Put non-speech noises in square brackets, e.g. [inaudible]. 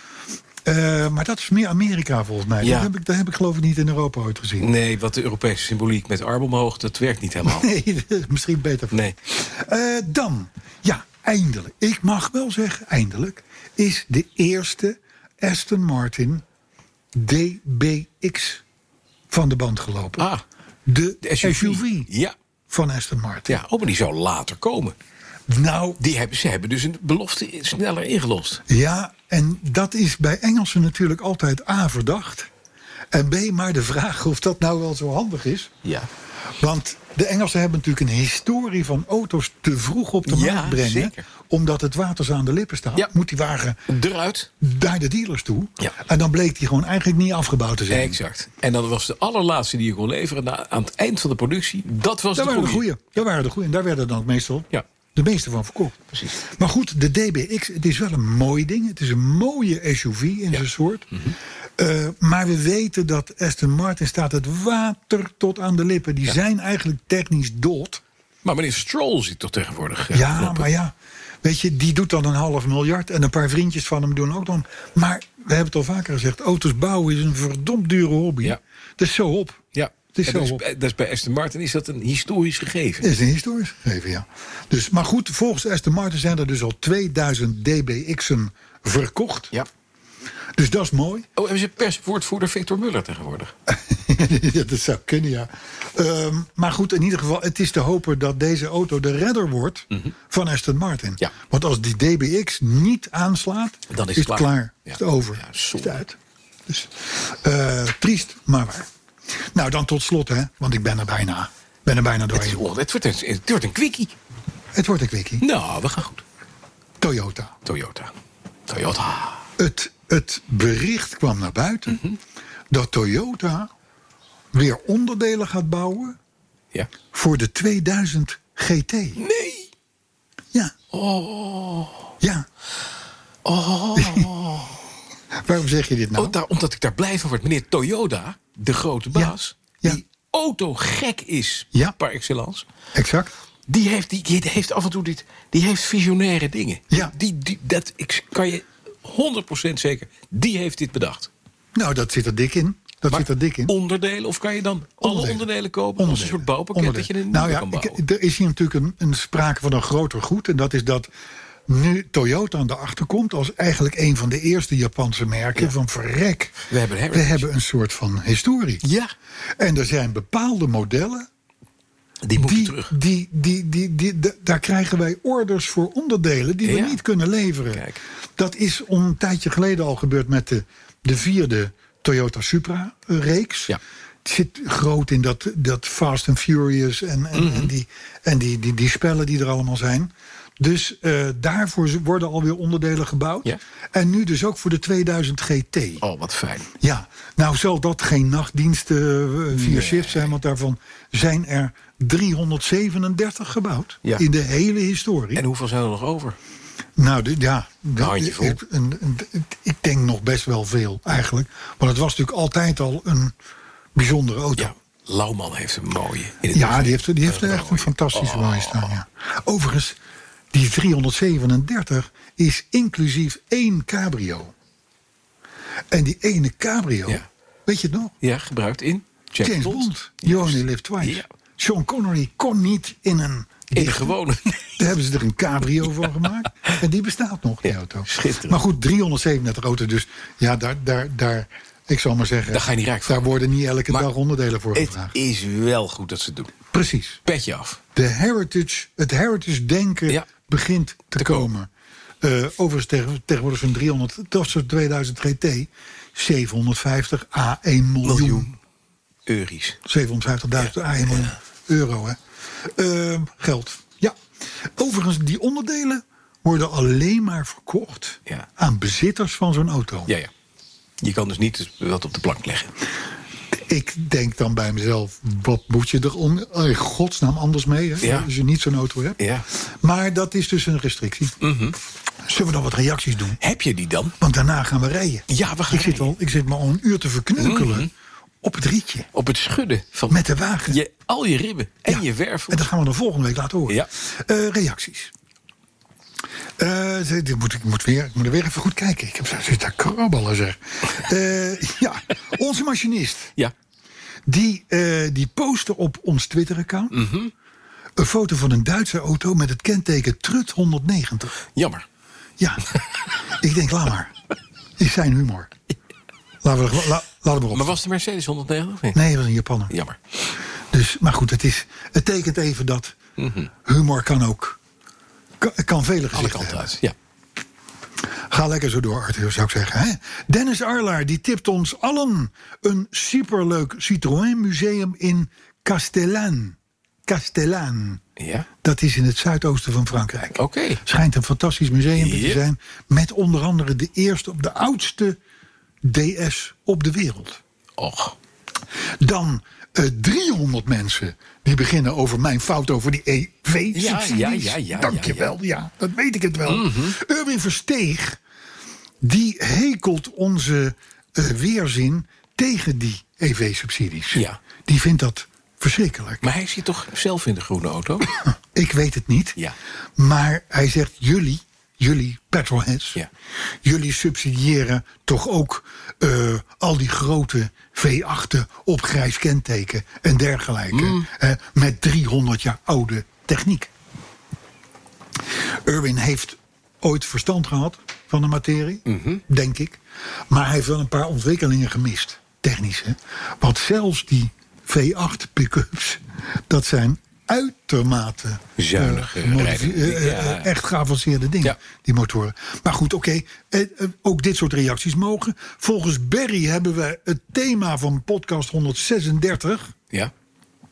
Eh, maar dat is meer Amerika volgens mij. Ja. Dat, heb ik, dat heb ik geloof ik niet in Europa ooit gezien. Nee, wat de Europese symboliek met arm omhoog, dat werkt niet helemaal. [laughs] Nee, dat is misschien beter. voor- Nee. Eh, dan, ja, eindelijk. Ik mag wel zeggen, eindelijk. Is de eerste Aston Martin DBX van de band gelopen. Ah, de, de SUV, SUV. Ja. van Aston Martin. ja, oh, maar die zou later komen. Nou, Die hebben, ze hebben dus een belofte sneller ingelost. ja, en dat is bij Engelsen natuurlijk altijd A, verdacht. En B, maar de vraag of dat nou wel zo handig is. Ja. Want de Engelsen hebben natuurlijk een historie van auto's te vroeg op de Ja, markt brengen. zeker. Omdat het waters aan de lippen staat. Ja. Moet die wagen Eruit. naar de dealers toe. Ja. En dan bleek die gewoon eigenlijk niet afgebouwd te zijn. Exact. En dan was de allerlaatste die je kon leveren na- aan het eind van de productie. Dat was Dat de waren de goede. goeie. Dat waren de goeie. En daar werden dan ook meestal Ja. de meeste van verkocht. Precies. Maar goed, de DBX, het is wel een mooi ding. Het is een mooie SUV in zijn soort. Mhm. Eh, maar we weten dat Aston Martin staat het water tot aan de lippen. Die zijn eigenlijk technisch dood. Maar meneer Stroll zit toch tegenwoordig. eh, Ja, knoppen? maar ja. Weet je, die doet dan een half miljard. En een paar vriendjes van hem doen ook dan. Maar we hebben het al vaker gezegd: auto's bouwen is een verdomd dure hobby. Ja. Dat is zo op. Ja, Het is En zo dat, is, op. bij- dat is bij Aston Martin is dat een historisch gegeven. Is een historisch gegeven, ja. Dus, maar goed, volgens Aston Martin zijn er dus al 2000 DBX'en verkocht. Ja. Dus dat is mooi. Oh, hebben ze perswoordvoerder Victor Muller tegenwoordig? [laughs] Ja, dat zou kunnen, ja. Ehm, maar goed, in ieder geval, het is te hopen dat deze auto de redder wordt van Aston Martin. Mhm. Ja. Want als die DBX niet aanslaat, Dan is het het klaar. klaar. Is Ja. het over. Ja, is zonde. het uit. Dus, eh, triest, maar waar. Nou, dan tot slot, hè, want ik ben er bijna. Ben er bijna Het, is doorheen. on- het, wordt een, het wordt een quickie. Het wordt een quickie. Nou, we gaan goed. Toyota. Toyota. Toyota. Het, het bericht kwam naar buiten Mhm. dat Toyota weer onderdelen gaat bouwen Ja. voor de 2000 GT. Nee. Ja. Oh. Ja. Oh. [laughs] Waarom zeg je dit nou? Oh, daar, omdat ik daar blij van word. Meneer Toyota, de grote baas, Ja. die autogek is, Ja. par excellence. Exact. Die heeft, die, die heeft af en toe dit, die heeft visionaire dingen. Ja. Die, die, dat ik kan je 100% zeker, die heeft dit bedacht. Nou, dat zit er dik in. Dat Maar zit er dik in. Onderdelen, of kan je dan alle onderdelen kopen? Als een soort bouwpakket Onderdelen. dat je een Nou nieuwe ja, kan bouwen. ik- er is hier natuurlijk een, een sprake van een groter goed. En dat is dat nu Toyota aan de achterkomt als eigenlijk een van de eerste Japanse merken van verrek. We hebben We heritage. hebben een soort van historie. ja, En er zijn bepaalde modellen die moet je die, terug. die, die, die, die, da- daar krijgen wij orders voor onderdelen die we Ja. niet kunnen leveren. Kijk. Dat is om een tijdje geleden al gebeurd met de, de vierde Toyota Supra-reeks. Ja. Het zit groot in dat, dat Fast and Furious en, en, Mhm. en die, en die, die, die spellen die er allemaal zijn. Dus eh, daarvoor z- worden alweer onderdelen gebouwd. Ja. En nu dus ook voor de 2000 GT. Oh, wat fijn. Ja, nou zal dat geen nachtdiensten eh, vier shifts zijn, want daarvan zijn er 337 gebouwd Ja. in de hele historie. En hoeveel zijn er nog over? nou, dit- ja, dat- handjevol. ik, een- een- ik denk nog best wel veel eigenlijk. Want het was natuurlijk altijd al een bijzondere auto. Ja, Lauwman heeft een mooie. in het Ja, museum. die heeft, die Dat heeft er is echt een mooie. Oh. fantastische mooie staan. Ja. Overigens, die 337 is inclusief één cabrio. En die ene cabrio, Ja. weet je het nog? Ja, gebruikt in James, James Bond. Bond. You only live twice. Ja. Sean Connery kon niet in een... In de dichte. gewone. [laughs] Daar hebben ze er een [laughs] cabrio van gemaakt. En die bestaat nog, die Ja, auto. schitterend. Maar goed, 337 auto's. Dus ja, daar, daar, daar... Ik zal maar zeggen... Daar ga je niet rijk van Daar worden niet elke Maar dag onderdelen voor Het gevraagd. is wel goed dat ze het doen. Precies. Petje af. De heritage, het heritage-denken Ja. begint te, komen. Eh, overigens tegen, tegenwoordig zo'n 300... Dat soort 2000 GT. 750 A 1 miljoen. Euries. 750.000 ah, een miljoen euro. Hè. Ehm, geld. Ja. Overigens, die onderdelen worden alleen maar verkocht Ja. aan bezitters van zo'n auto. Ja, ja. Je kan dus niet wat op de plank leggen. Ik denk dan bij mezelf, wat moet je er on- in godsnaam anders mee hè, Ja. als je niet zo'n auto hebt. Ja. Mhm. Maar dat is dus een restrictie. Zullen we dan wat reacties doen? Heb je die dan? Want daarna gaan we rijden. Ja, we gaan ik, zit rijden. Mhm. al, ik zit maar al een uur te verkneukelen op het rietje. Op het schudden van Met de wagen. je, al je ribben en Ja. je wervel. En dat gaan we dan volgende week laten horen. Ja. Eh, reacties. Eh, ze- dit moet, ik, moet weer, ik moet er weer even goed kijken. Ik heb zo- zit daar krabbelen, [laughs] zeg. Eh, ja, onze machinist. Ja. Die, eh, die postte op ons Twitter-account... Mhm. een foto van een Duitse auto met het kenteken Trut 190. Jammer. [laughs] Ja, ik denk, laat maar. Is zijn humor. Laten we er- la, laat het maar op. Maar was de Mercedes 190 of niet? Nee, dat was een Japaner. Jammer. Dus, maar goed, het, is, het tekent even dat humor kan ook. Kan, kan vele Mhm. Alle gezichten kanten hebben. uit. Ja. Ga lekker zo door, Arthur, zou ik zeggen. Hè? Dennis Arlaar die tipt ons allen een superleuk Citroën museum in Castellaan. Castellaan. Ja. Dat is in het zuidoosten van Frankrijk. Oké. Schijnt een fantastisch museum te Ja. zijn. Met onder andere de eerste, de oudste DS op de wereld. Och. dan eh 300 mensen die beginnen over mijn fout over die EV-subsidies. Ja, ja, ja, ja, Mhm. Dankjewel, ja, dat weet ik het wel. Erwin Versteeg, die hekelt onze eh, weerzin tegen die E EV-subsidies. Ja. Die vindt dat [laughs] verschrikkelijk. Maar hij zit toch zelf in de groene auto? [laughs] Ik weet het niet. Ja. Maar hij zegt jullie, jullie petrolheads, Ja. jullie subsidiëren toch ook eh, al die grote V8'en op grijs kenteken en dergelijke. Mm. hè, met 300 jaar oude techniek. Erwin heeft ooit verstand gehad van de materie, Mhm. denk ik. Maar hij heeft wel een paar ontwikkelingen gemist, technisch. Hè? Want zelfs die V8 pick-ups, dat zijn uitermate eh, Zuinige gemodifi- rijden. eh, eh, Ja. echt geavanceerde dingen, Ja. die motoren. Maar goed, oké, eh, eh, ook dit soort reacties mogen. Volgens Barry hebben we het thema van podcast 136... Ja.